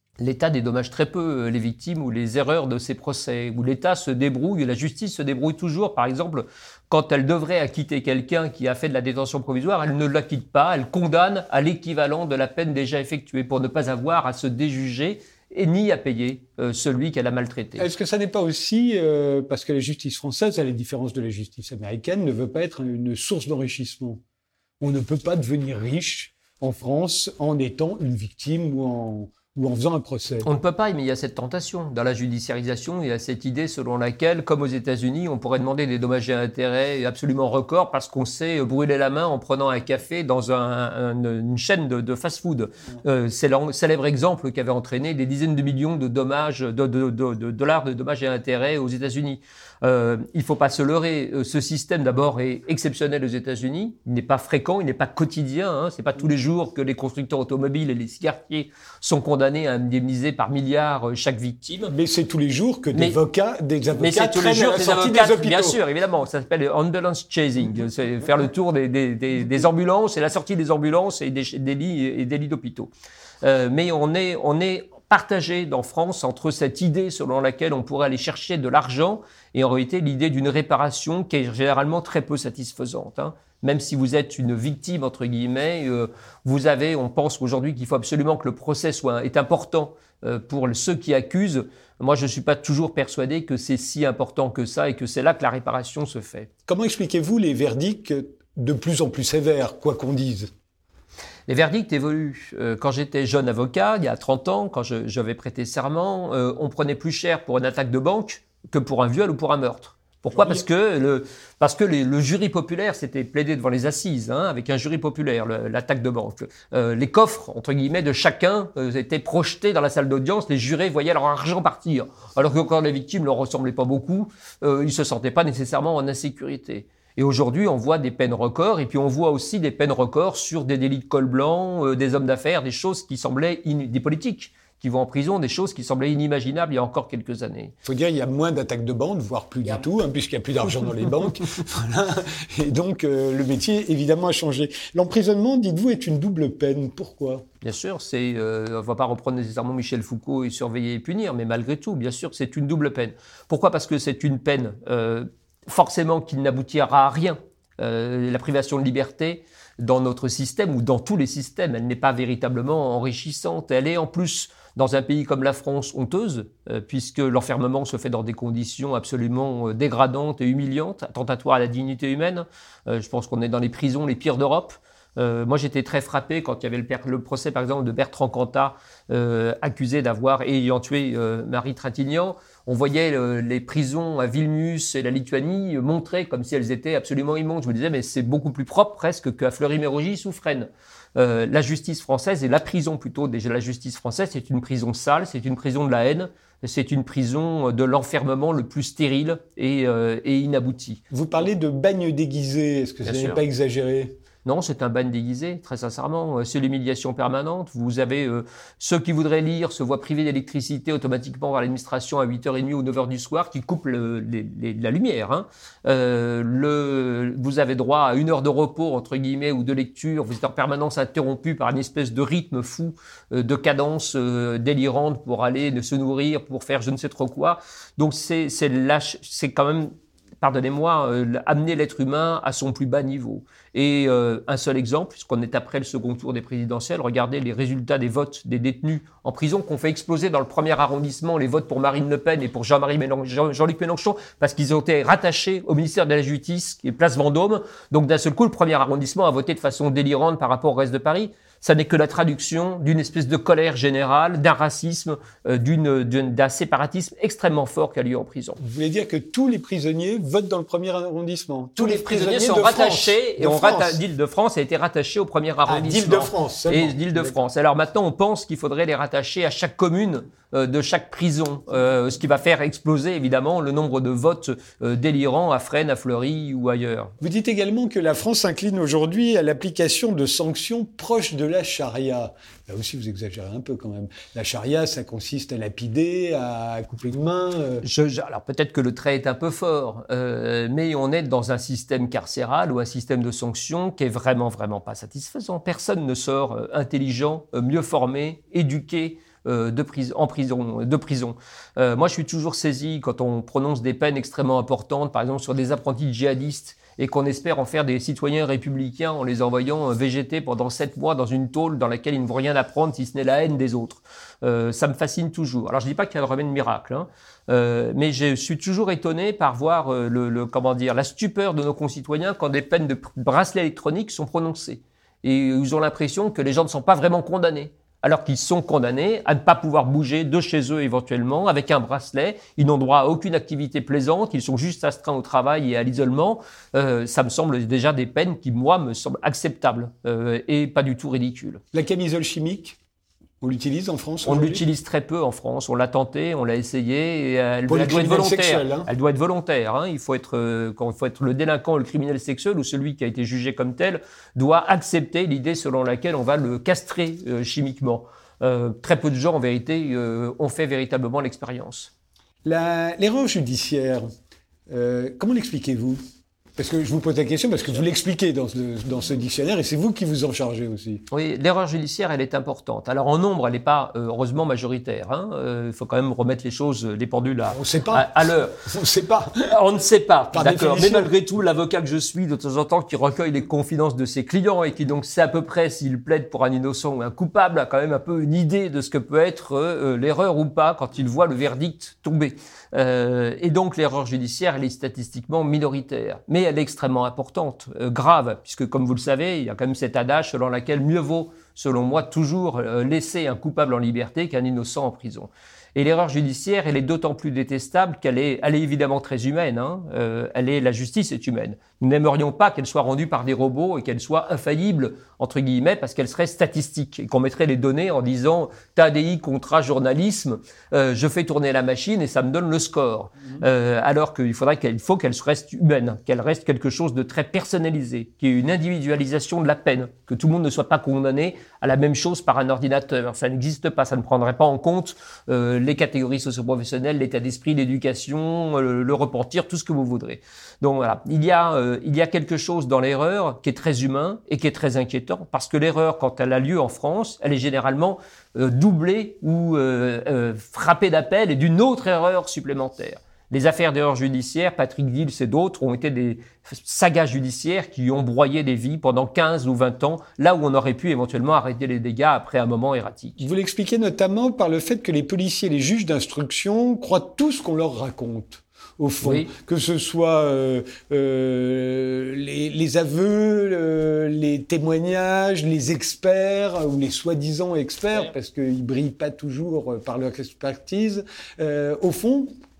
L'État dédommage très peu les victimes ou les erreurs de ces procès, où l'État se débrouille, la justice se débrouille toujours. Par exemple, quand elle devrait acquitter quelqu'un qui a fait de la détention provisoire, elle ne l'acquitte pas, elle condamne à l'équivalent de la peine déjà effectuée pour ne pas avoir à se déjuger et ni à payer euh, celui qu'elle a maltraité. Est-ce que ça n'est pas aussi euh, parce que la justice française, à la différence de la justice américaine, ne veut pas être une source d'enrichissement On ne peut pas devenir riche en France en étant une victime ou en, ou en faisant un procès. On ne peut pas, mais il y a cette tentation. Dans la judiciarisation, il y a cette idée selon laquelle, comme aux États-Unis, on pourrait demander des dommages et intérêts absolument records parce qu'on sait brûler la main en prenant un café dans un, une chaîne de, fast-food. Euh, c'est le célèbre exemple qui avait entraîné des dizaines de millions de dommages, de, de dollars de dommages et intérêts aux États-Unis. Euh, il faut pas se leurrer. Euh, ce système, d'abord, est exceptionnel aux États-Unis. Il n'est pas fréquent, il n'est pas quotidien. Hein. C'est pas tous les jours que les constructeurs automobiles et les cigarettiers sont condamnés à indemniser par milliards euh, chaque victime. Mais c'est tous les jours que des avocats, des avocats mais c'est tous les jours des avocats, bien sûr, évidemment. Ça s'appelle ambulance chasing. C'est faire le tour des, des, des, des, ambulances et la sortie des ambulances et des, des lits et des lits d'hôpitaux. Euh, mais on est, on est partagé dans France entre cette idée selon laquelle on pourrait aller chercher de l'argent et en réalité l'idée d'une réparation qui est généralement très peu satisfaisante. Hein. Même si vous êtes une victime entre guillemets, euh, vous avez, on pense aujourd'hui qu'il faut absolument que le procès soit est important euh, pour ceux qui accusent. Moi, je ne suis pas toujours persuadé que c'est si important que ça et que c'est là que la réparation se fait. Comment expliquez-vous les verdicts de plus en plus sévères, quoi qu'on dise? Les verdicts évoluent. Euh, quand j'étais jeune avocat, il y a 30 ans, quand j'avais prêté serment, on prenait plus cher pour une attaque de banque que pour un viol ou pour un meurtre. Pourquoi? Parce que le, parce que le jury populaire s'était plaidé devant les assises, hein, avec un jury populaire, l'attaque de banque. Euh, les coffres, entre guillemets, de chacun étaient projetés dans la salle d'audience, les jurés voyaient leur argent partir. Alors que quand les victimes ne leur ressemblaient pas beaucoup, ils ne se sentaient pas nécessairement en insécurité. Et aujourd'hui, on voit des peines records, et puis on voit aussi des peines records sur des délits de col blanc, euh, des hommes d'affaires, des choses qui semblaient des politiques qui vont en prison, des choses qui semblaient inimaginables il y a encore quelques années. Il faut dire qu'il y a moins d'attaques de banque, voire plus du tout, hein, puisqu'il n'y a plus d'argent dans les banques. Voilà. Et donc, euh, le métier, évidemment, a changé. L'emprisonnement, dites-vous, est une double peine. Pourquoi? Bien sûr, c'est, euh, on ne va pas reprendre nécessairement Michel Foucault et surveiller et punir, mais malgré tout, bien sûr, c'est une double peine. Pourquoi? Parce que c'est une peine forcément qu'il n'aboutira à rien. Euh, la privation de liberté dans notre système ou dans tous les systèmes, elle n'est pas véritablement enrichissante. Elle est en plus dans un pays comme la France honteuse, euh, puisque l'enfermement se fait dans des conditions absolument euh, dégradantes et humiliantes, attentatoires à la dignité humaine. je pense qu'on est dans les prisons les pires d'Europe. moi, j'étais très frappé quand il y avait le, procès, par exemple, de Bertrand Cantat, accusé d'avoir ayant tué Marie Trintignant on voyait euh, les prisons à Vilnius et la Lituanie montrer comme si elles étaient absolument immondes. Je me disais, mais c'est beaucoup plus propre presque qu'à Fleury-Mérogis ou Fresnes. Euh, la justice française et la prison plutôt, déjà la justice française, c'est une prison sale, c'est une prison de la haine, c'est une prison de l'enfermement le plus stérile et, euh, et, inabouti. Vous parlez de bagne déguisé, est-ce que ce n'est pas exagéré? Non, c'est un bagne déguisé, très sincèrement. Euh, c'est l'humiliation permanente. Vous avez euh, ceux qui voudraient lire se voient privés d'électricité automatiquement par l'administration à 8h30 ou 9h du soir qui coupe la lumière. Hein. Euh, le, vous avez droit à une heure de repos, entre guillemets, ou de lecture. Vous êtes en permanence interrompu par une espèce de rythme fou, de cadence délirante pour aller se nourrir, pour faire je ne sais trop quoi. Donc c'est c'est quand même pardonnez-moi, euh, amener l'être humain à son plus bas niveau. Et euh, un seul exemple, puisqu'on est après le second tour des présidentielles, regardez les résultats des votes des détenus en prison qu'on fait exploser dans le premier arrondissement les votes pour Marine Le Pen et pour Jean-Luc Mélenchon parce qu'ils ont été rattachés au ministère de la Justice qui place Vendôme. Donc d'un seul coup, le premier arrondissement a voté de façon délirante par rapport au reste de Paris ça n'est que la traduction d'une espèce de colère générale, d'un racisme, euh, d'un séparatisme extrêmement fort qui a lieu en prison. Vous voulez dire que tous les prisonniers votent dans le premier arrondissement? Tous, les, prisonniers, sont rattachés, et l'Île-de-France a été rattaché au premier ah, arrondissement. d'Île-de-France. Et d'Île-de-France. Alors maintenant, on pense qu'il faudrait les rattacher à chaque commune de chaque prison, ce qui va faire exploser évidemment le nombre de votes délirants à Fresnes, à Fleury ou ailleurs. Vous dites également que la France s'incline aujourd'hui à l'application de sanctions proches de la charia. Là aussi, vous exagérez un peu quand même. La charia, ça consiste à lapider, à couper une main. alors peut-être que le trait est un peu fort, mais on est dans un système carcéral ou un système de sanctions qui est vraiment, vraiment pas satisfaisant. Personne ne sort euh, intelligent, euh, mieux formé, éduqué euh, de en prison. moi, je suis toujours saisi quand on prononce des peines extrêmement importantes, par exemple sur des apprentis djihadistes, et qu'on espère en faire des citoyens républicains en les envoyant végéter pendant sept mois dans une tôle dans laquelle ils ne vont rien apprendre si ce n'est la haine des autres. ça me fascine toujours. Alors je dis pas qu'il y a un remède miracle, hein, mais je suis toujours étonné par voir le, le, comment dire la stupeur de nos concitoyens quand des peines de bracelet électronique sont prononcées et ils ont l'impression que les gens ne sont pas vraiment condamnés alors qu'ils sont condamnés à ne pas pouvoir bouger de chez eux éventuellement avec un bracelet. Ils n'ont droit à aucune activité plaisante, ils sont juste astreints au travail et à l'isolement. Euh, ça me semble déjà des peines qui, moi, me semblent acceptables euh, et pas du tout ridicules. La camisole chimique? On l'utilise en France On l'utilise très peu en France. On l'a tenté, on l'a essayé. Et elle, doit être volontaire. Hein. Elle doit être volontaire. Hein. Il faut être euh, quand il faut être le délinquant, le criminel sexuel ou celui qui a été jugé comme tel doit accepter l'idée selon laquelle on va le castrer euh, chimiquement. Euh, très peu de gens en vérité ont fait véritablement l'expérience. L'erreur judiciaire, comment l'expliquez-vous? Parce que je vous pose la question parce que vous l'expliquez dans ce, dans ce dictionnaire et c'est vous qui vous en chargez aussi. Oui, l'erreur judiciaire, elle est importante. Alors en nombre, elle n'est pas euh, heureusement majoritaire. Hein. Euh, il faut quand même remettre les choses, les pendules à, On sait pas. à, l'heure. On ne sait pas. On ne sait pas. D'accord. Mais malgré tout, l'avocat que je suis, de temps en temps, qui recueille les confidences de ses clients et qui donc sait à peu près s'il plaide pour un innocent ou un coupable, a quand même un peu une idée de ce que peut être euh, l'erreur ou pas quand il voit le verdict tomber. Euh, et donc l'erreur judiciaire, elle est statistiquement minoritaire, mais elle est extrêmement importante, euh, grave, puisque comme vous le savez, il y a quand même cet adage selon lequel mieux vaut, selon moi, toujours euh, laisser un coupable en liberté qu'un innocent en prison. Et l'erreur judiciaire, elle est d'autant plus détestable qu'elle est, elle est évidemment très humaine. Hein. Euh, elle est, la justice est humaine. Nous n'aimerions pas qu'elle soit rendue par des robots et qu'elle soit infaillible entre guillemets parce qu'elle serait statistique et qu'on mettrait les données en disant TADI contre journalisme, euh, je fais tourner la machine et ça me donne le score. Mhm. Euh, alors qu'il faudrait qu'elle faut qu'elle reste humaine, qu'elle reste quelque chose de très personnalisé, qui est une individualisation de la peine, que tout le monde ne soit pas condamné à la même chose par un ordinateur. Ça n'existe pas, ça ne prendrait pas en compte euh, les catégories socioprofessionnelles, l'état d'esprit, l'éducation, euh, le repentir, tout ce que vous voudrez. Donc voilà, il y a, euh, il y a quelque chose dans l'erreur qui est très humain et qui est très inquiétant, parce que l'erreur, quand elle a lieu en France, elle est généralement doublée ou frappée d'appel et d'une autre erreur supplémentaire. Les affaires d'erreur judiciaire, Patrick Dills et d'autres ont été des sagas judiciaires qui ont broyé des vies pendant 15 ou 20 ans, là où on aurait pu éventuellement arrêter les dégâts après un moment erratique. Vous l'expliquez notamment par le fait que les policiers et les juges d'instruction croient tout ce qu'on leur raconte au fond, que ce soit euh, euh, les, aveux, les témoignages, les experts ou les soi-disant experts, parce qu'ils brillent pas toujours par leur expertise. Euh, au fond,